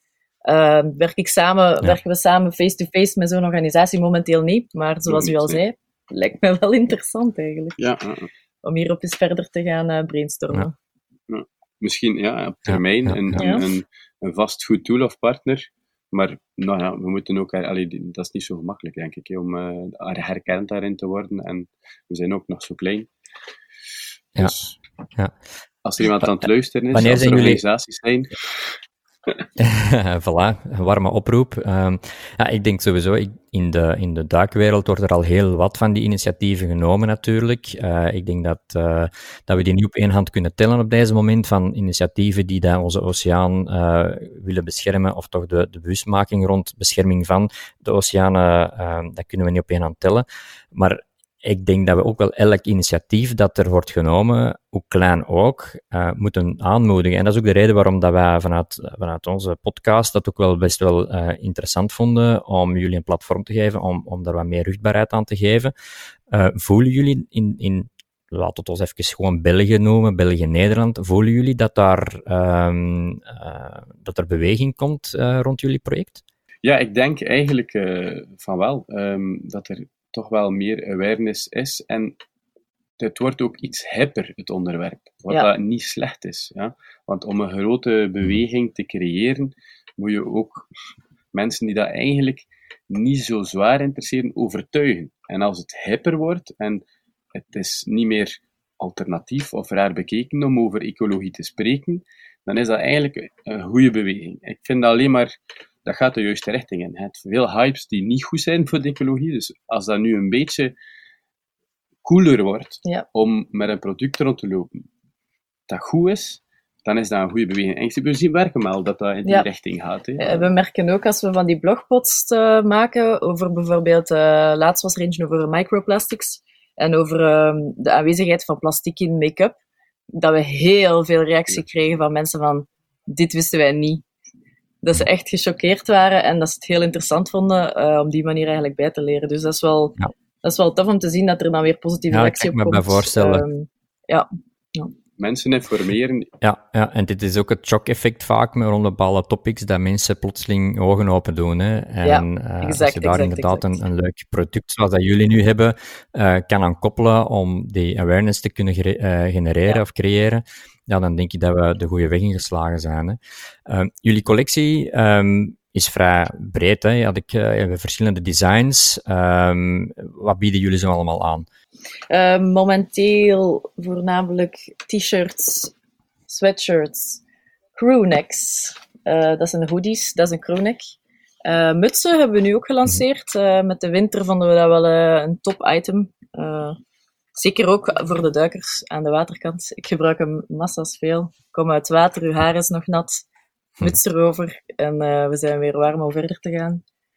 Uh, werk ik samen, Werken we samen face-to-face met zo'n organisatie? Momenteel niet, maar zoals u al zei, lijkt me wel interessant eigenlijk. Ja. Om hierop eens verder te gaan uh, brainstormen. Ja. Misschien ja, op termijn een, een, een, een vastgoed tool of partner maar nou ja, we moeten ook, allee, dat is niet zo gemakkelijk, denk ik, om uh, herkend daarin te worden. En we zijn ook nog zo klein. Ja. Dus, ja. Als er iemand aan het luisteren is, Wanneer als er organisaties zijn, voilà, een warme oproep. Um, ja, ik denk sowieso, in, de, in de duikwereld wordt er al heel wat van die initiatieven genomen natuurlijk. Uh, ik denk dat, uh, dat we die niet op één hand kunnen tellen op deze moment, van initiatieven die daar onze oceaan uh, willen beschermen, of toch de, de bewustmaking rond bescherming van de oceanen, dat kunnen we niet op één hand tellen. Maar ik denk dat we ook wel elk initiatief dat er wordt genomen, hoe klein ook, uh, moeten aanmoedigen. En dat is ook de reden waarom dat wij vanuit, vanuit onze podcast dat ook wel best wel uh, interessant vonden om jullie een platform te geven, om, om daar wat meer rugbaarheid aan te geven. Uh, voelen jullie in, in we het ons even gewoon België noemen, België-Nederland, voelen jullie dat, daar, um, dat er beweging komt rond jullie project? Ja, ik denk eigenlijk van wel. Um, dat er toch wel meer awareness is. En het wordt ook iets hipper, het onderwerp. Wat dat niet slecht is. Ja? Want om een grote beweging te creëren, moet je ook mensen die dat eigenlijk niet zo zwaar interesseren, overtuigen. En als het hipper wordt en het is niet meer alternatief of raar bekeken om over ecologie te spreken, dan is dat eigenlijk een goede beweging. Ik vind dat alleen maar dat gaat de juiste richting in. Je hebt veel hypes die niet goed zijn voor de ecologie. Dus als dat nu een beetje cooler wordt om met een product rond te lopen dat goed is, dan is dat een goede beweging. En we zien werken wel dat dat in die richting gaat. Hè. Eh, we merken ook als we van die blogposts uh, maken over bijvoorbeeld, uh, laatst was er eentje over microplastics en over uh, de aanwezigheid van plastic in make-up, dat we heel veel reactie kregen van mensen van, dit wisten wij niet dat ze echt gechoqueerd waren en dat ze het heel interessant vonden uh, om die manier eigenlijk bij te leren. Dus dat is wel, ja. dat is wel tof om te zien dat er dan weer positieve reactie op komt. Ja, ik me voorstellen. Um, ja. ja. Mensen informeren. Ja, ja, en dit is ook het shock-effect vaak met rond bepaalde topics, dat mensen plotseling ogen open doen. Hè. En ja, uh, exact, als je daar exact, inderdaad exact. Een, een leuk product zoals dat jullie nu hebben, uh, kan aan koppelen om die awareness te kunnen genereren of creëren, ja, dan denk ik dat we de goede weg ingeslagen zijn. Hè. Uh, jullie collectie um, is vrij breed. Hè. Had ik, uh, verschillende designs. Um, wat bieden jullie zo allemaal aan? Uh, momenteel voornamelijk t-shirts, sweatshirts, crewnecks. Uh, dat zijn hoodies, dat is een crewneck. Uh, mutsen hebben we nu ook gelanceerd. Uh, met de winter vonden we dat wel een top item. Zeker ook voor de duikers aan de waterkant. Ik gebruik hem massa's veel. Kom uit water, uw haar is nog nat. Hm. Muts erover en we zijn weer warm om verder te gaan.